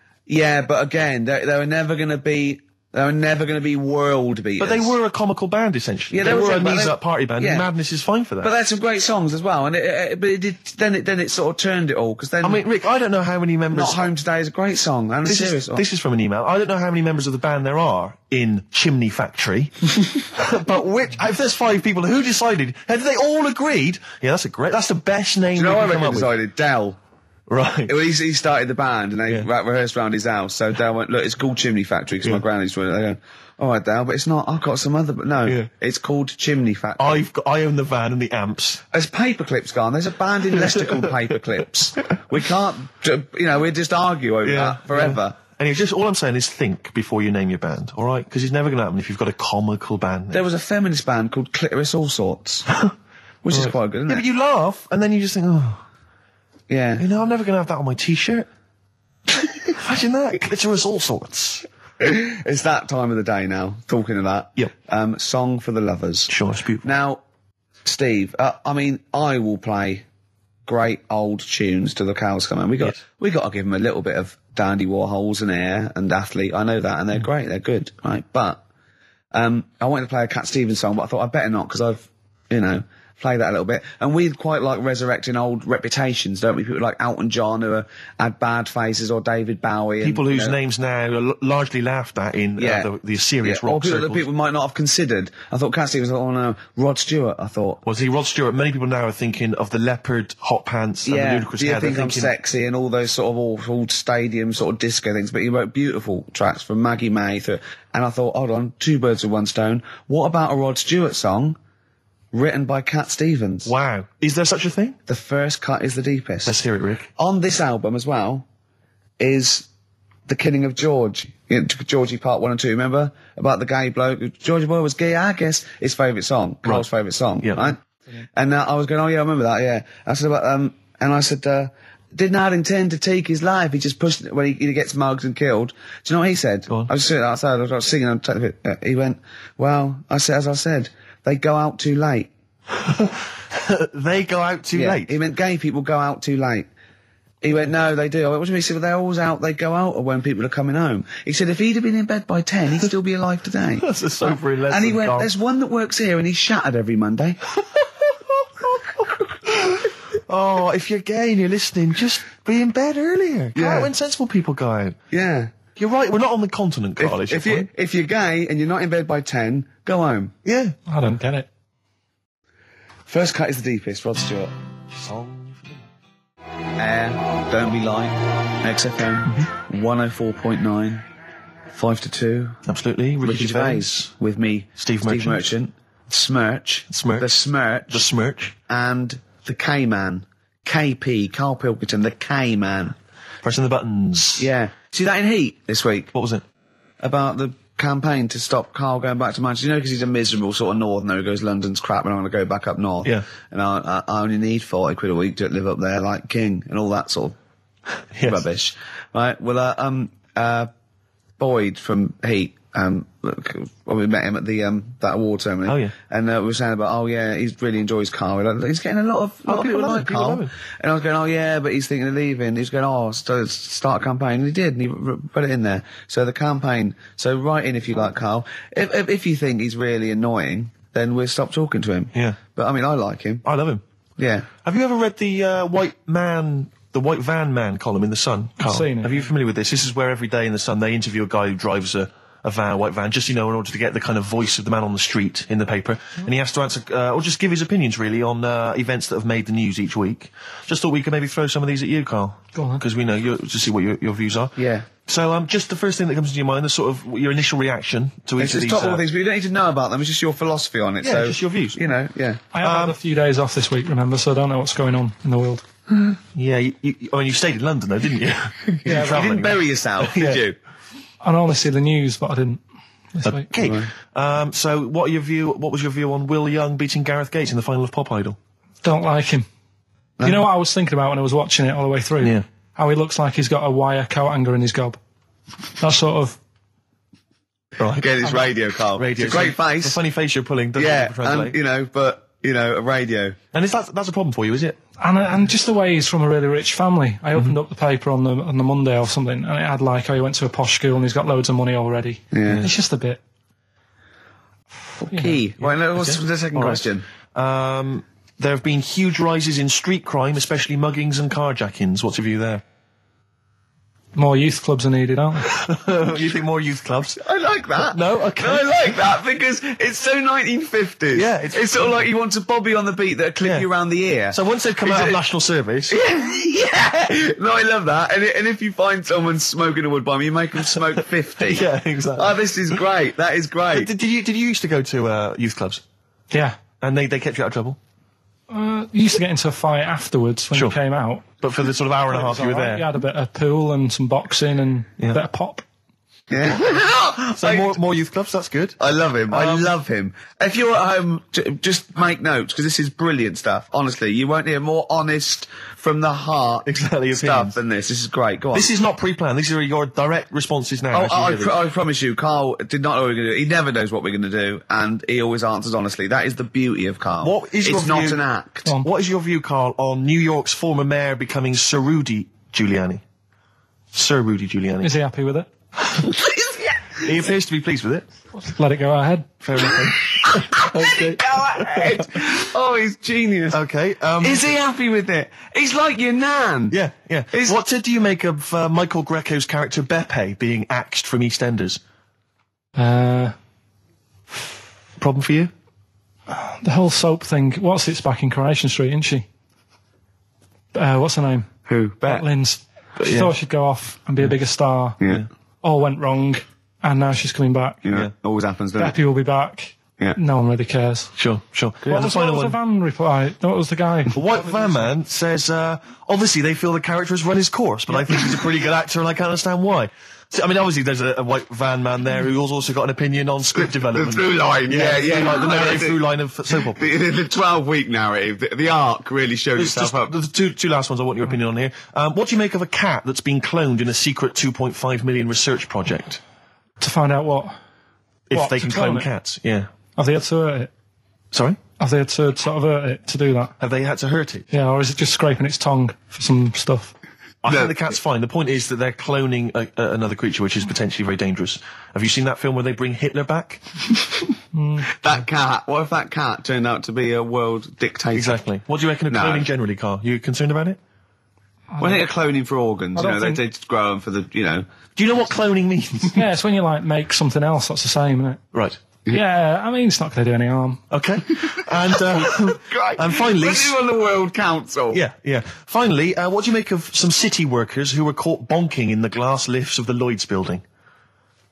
Yeah, but again, they, they were never going to be. They were never going to be world beaters. But they were a comical band essentially. Yeah, they, they were were- a but knees they- up party band. yeah. and Madness is fine for that. But they had some great songs as well, and it, it, it- but it did, then it then it sort of turned it all because then I mean, Rick, I don't know how many members. Not Home Today is a great song. And This serious. oh. is, this is from an email. I don't know how many members of the band there are in Chimney Factory, but which, if there's five people, who decided? Have they all agreed? Yeah, that's a great. That's the best name. you know, I we can come reckon up with. decided Dell. Right. Well, he, he started the band and they Yeah. re- rehearsed round his house. So Dale went, look, it's called Chimney Factory because my granny used to. They go, all right, Dale, but it's not. I've got some other. But no, Yeah. it's called Chimney Factory. I've got, I own the van and the amps. There's paperclips gone. There's a band in Leicester called Paperclips. We can't, d- you know, we just argue over that forever. yeah. Anyway, just all I'm saying is think before you name your band, all right? Because it's never going to happen if you've got a comical band. name. There was a feminist band called Clitoris All Sorts, which is quite good, isn't yeah, it? but you laugh and then you just think, oh. yeah. You know, I'm never going to have that on my t-shirt. Imagine that. Glitterous all sorts. It's that time of the day now, talking of that. Yep. Um, Song for the Lovers. Sure, it's beautiful. Now, Steve, uh, I mean, I will play great old tunes till the cows come in. We got Yes. we got to give them a little bit of Dandy Warhols and Air and Athlete. I know that, and they're Mm. great. They're good, right? But um, I wanted to play a Cat Stevens song, but I thought I would better not because I've you know played that a little bit. And we quite like resurrecting old reputations, don't we? People like Elton John who are, had bad faces, or David Bowie. and, People you whose know, names now are l- largely laughed at in Yeah. uh, the, the serious yeah, or rock people that circles. people might not have considered. I thought Cat Stevens. I thought, oh no, Rod Stewart. I thought. Well, see, Rod Stewart, many people now are thinking of the leopard hot pants and the ludicrous do you hair. They're think I'm thinking- sexy and all those sort of awful stadium sort of disco things? But he wrote beautiful tracks from Maggie May through, and I thought, hold on, two birds with one stone. What about a Rod Stewart song written by Cat Stevens? Wow. Is there such a thing? The first cut is the deepest. Let's hear it, Rick. On this album as well is the killing of George. You know, Georgie part one and two, remember? About the gay bloke. Georgie Boy was gay, I guess. His favourite song. Carl's favourite song. Yeah. Right? And uh, I was going, oh yeah, I remember that, yeah. I said about, um, and I said, uh, did not intend to take his life. He just pushed it when he, he gets mugged and killed. Do you know what he said? on. I was sitting outside, I was, I was singing, I'm t- uh, he went, well, I said, as I said, they go out too late. They go out too Yeah. late. He meant gay people go out too late. He went, no, they do. I went, what do you mean? He said, well, they're always out, they go out when people are coming home. He said, if he'd have been in bed by 10, he'd still be alive today. That's a sobering lesson. and he went, Dom. there's one that works here and he's shattered every Monday. Oh, if you're gay and you're listening, just be in bed earlier. Go Yeah. out when sensible people go out. yeah. You're right, we're not on the continent, Carl. If, is your if, you, point? if you're gay and you're not in bed by 10, go home. Yeah. I don't get it. First cut is the deepest, Rod Stewart. Song. Air, Don't Be Light, Mm-hmm. XFM, 104.9, 5 to 2, Absolutely. Ricky, Ricky Gervais. Gervais with me, Steve Merchant. Smirch, Smirch. The Smirch, The smirch. and the K-Man, KP, Carl Pilkington, the K-Man. Pressing the buttons. Yeah. See that in Heat this week? What was it? about the campaign to stop Carl going back to Manchester. You know, because he's a miserable sort of northerner who goes, London's crap, and I'm going to go back up north. Yeah. And I, I, I only need 40 quid a week to live up there like king and all that sort of Yes. rubbish. Right. Well, uh, um, uh, Boyd from Heat, um, look, when we met him at the, um, that award ceremony. Oh, yeah. And, uh, we were saying about, oh yeah, he really enjoys Carl. We're like, he's getting a lot of, lot of people people Oh, love like him, people love Carl. him. And I was going, oh yeah, but he's thinking of leaving. He's going, oh, st- start a campaign. And he did, and he r- put it in there. So the campaign, so write in if you like Carl. If, if, if you think he's really annoying, then we'll stop talking to him. Yeah. But I mean, I like him. I love him. Yeah. Have you ever read the uh, White Man, the White Van Man column in the Sun? Carl? seen it. Are you familiar with this? This is where every day in the Sun they interview a guy who drives a. A van, a white van, just you know, in order to get the kind of voice of the man on the street in the paper, Mm-hmm. and he has to answer uh, or just give his opinions really on uh, events that have made the news each week. Just thought we could maybe throw some of these at you, Carl, Go on then. because we know you to see what your, your views are. Yeah. So, um, just the first thing that comes to your mind, the sort of your initial reaction to each It's just of these. top all uh, things, but you don't need to know about them. It's just your philosophy on it. Yeah, so, just your views. You know, yeah. I have had a few days off this week, remember, so I don't know what's going on in the world. yeah, you, you, I mean, you stayed in London though, didn't you? yeah, You didn't bury yourself, did you? I normally see the news, but I didn't this week. Okay. Um, so, what are your view? What was your view on Will Young beating Gareth Gates in the final of Pop Idol? Don't like him. You know what I was thinking about when I was watching it all the way through? Yeah. How he looks like he's got a wire coat hanger in his gob. That sort of Right. Again, it's radio, Carl. Radio. It's a great so The face. funny face you're pulling doesn't Yeah, translate. and, you know, but, you know, a radio. and is that that's a problem for you, is it? and uh, and just the way he's from a really rich family. Mm-hmm. I opened up the paper on the on the Monday or something, and it had like, oh, he went to a posh school and he's got loads of money already. Yeah. It's just a bit. Key. Right, now, what's Okay. the second All right. question? Um, there have been huge rises in street crime, especially muggings and carjackings. What's your view there? More youth clubs are needed, aren't they? you think more youth clubs? I like that. No, okay. I like that because it's so 1950s. Yeah, it's- sort of like you want a bobby on the beat that'll clip Yeah. you around the ear. So once they've come Is out it- of national service, yeah, no, I love that. And, i- and if you find someone smoking a wood bomb, you make them smoke 50. yeah, exactly. Oh, this is great. That is great. did, did you did you used to go to uh, youth clubs Yeah. and they, they kept you out of trouble? Uh, you used to get into a fight afterwards when Sure. you came out. But for the sort of hour and a half you were Alright, there, You had a bit of pool and some boxing and Yeah. a bit of pop. Yeah. so more more youth clubs. That's good. I love him. I Um, love him. If you're at home, j- just make notes because this is brilliant stuff. Honestly, you won't hear more honest from the heart Exactly, opinions. stuff than this. This is great. Go on. This is not pre-planned. These are your direct responses now. Oh, as you I, I, hear pr- these. I promise you, Carl did not know what we were going to do. He never knows what we're going to do, and he always answers honestly. That is the beauty of Carl. What is your it's not view- an act. Go on. What is your view, Carl, on New York's former mayor becoming Sir Rudy Giuliani? Sir Rudy Giuliani. Is he happy with it? he appears to be pleased with it. Let it go ahead. Fair enough. okay. Go ahead. oh, he's genius. Okay. Um, Is he happy with it? He's like your nan. yeah, yeah. Is- what did you make of uh, Michael Greco's character Beppe being axed from EastEnders? Uh, Problem for you? the whole soap thing. What's it's back in Coronation Street, isn't she? Uh, what's her name? Who? Bet. Lynn's. She Uh, yeah. Mm. thought she'd go off and be a bigger star. Yeah. All went wrong, and now she's coming back. yeah. Yeah. Always happens, doesn't it? Beppy will be back. Yeah. No one really cares. Sure, sure. What And the was, what final was the one. van reply? What was the guy? White Van Man says, uh, obviously they feel the character has run his course, but I think he's a pretty good actor and I can't understand why. So, I mean, obviously there's a, a White Van Man there who's also got an opinion on script The development. through line. Yeah, yeah. Like the narrative The- through line of soap opera. The, the, 12 week narrative, the, the arc really showed It's itself just up. the the two, two last ones I want your opinion on here. Um, what do you make of a cat that's been cloned in a secret 2.5 million research project? To find out what? If What, they to can clone clone it? cats, yeah. Have they had to hurt it? Sorry? Have they had to sort of hurt it to do that? Have they had to hurt it? Yeah, or is it just scraping its tongue for some stuff? I No. think the cat's fine. The point is that they're cloning a, a, another creature, which is potentially very dangerous. Have you seen that film where they bring Hitler back? That cat. What if that cat turned out to be a world dictator? Exactly. What do you reckon of No. cloning generally, Carl? You concerned about it? When they're cloning for organs, you don't know, they think- did grow them for the, you know. Do you know what cloning means? Yeah, it's when you like make something else that's the same, isn't it? right. Yeah, I mean it's not going to do any harm. Okay. And uh, Great. and finally, Put him on the World Council. yeah, yeah. Finally, uh, what do you make of some city workers who were caught bonking in the glass lifts of the Lloyd's building?